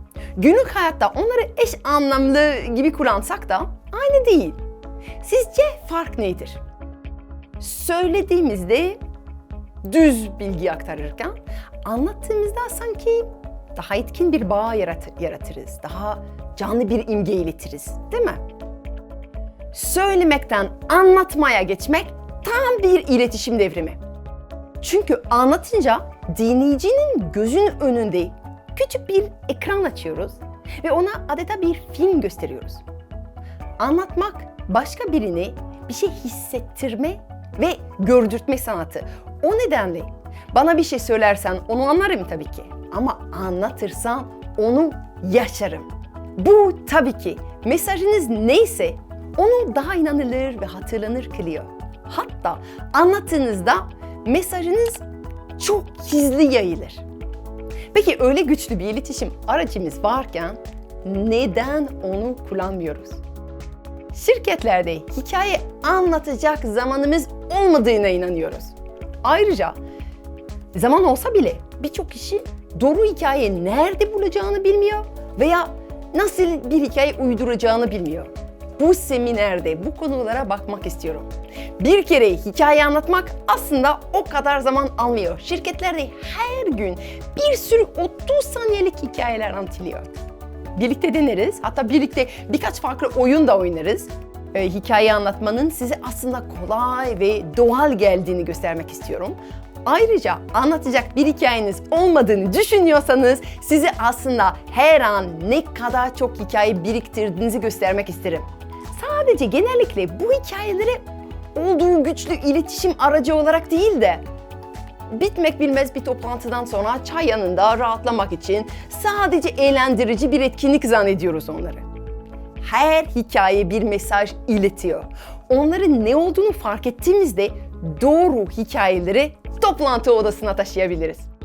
Günlük hayatta onları eş anlamlı gibi kullansak da aynı değil. Sizce fark nedir? Söylediğimizde düz bilgi aktarırken anlattığımızda sanki daha etkin bir bağ yarat- yaratırız. Daha canlı bir imge iletiriz, değil mi? Söylemekten anlatmaya geçmek tam bir iletişim devrimi. Çünkü anlatınca dinleyicinin gözünün önünde küçük bir ekran açıyoruz ve ona adeta bir film gösteriyoruz. Anlatmak başka birine bir şey hissettirme ve gördürtme sanatı. O nedenle bana bir şey söylersen onu anlarım tabii ki. Ama anlatırsan onu yaşarım. Bu tabii ki mesajınız neyse onu daha inanılır ve hatırlanır kılıyor. Hatta anlattığınızda mesajınız çok hızlı yayılır. Peki öyle güçlü bir iletişim aracımız varken neden onu kullanmıyoruz? Şirketlerde hikaye anlatacak zamanımız olmadığına inanıyoruz. Ayrıca zaman olsa bile birçok kişi doğru hikaye nerede bulacağını bilmiyor veya nasıl bir hikaye uyduracağını bilmiyor. Bu seminerde bu konulara bakmak istiyorum. Bir kere hikaye anlatmak aslında o kadar zaman almıyor. Şirketlerde her gün bir sürü 30 saniyelik hikayeler anlatılıyor. Birlikte deneriz. Hatta birlikte birkaç farklı oyun da oynarız. Ee, hikaye anlatmanın size aslında kolay ve doğal geldiğini göstermek istiyorum. Ayrıca anlatacak bir hikayeniz olmadığını düşünüyorsanız size aslında her an ne kadar çok hikaye biriktirdiğinizi göstermek isterim. Sadece genellikle bu hikayeleri olduğu güçlü iletişim aracı olarak değil de bitmek bilmez bir toplantıdan sonra çay yanında rahatlamak için sadece eğlendirici bir etkinlik zannediyoruz onları. Her hikaye bir mesaj iletiyor. Onların ne olduğunu fark ettiğimizde doğru hikayeleri toplantı odasına taşıyabiliriz.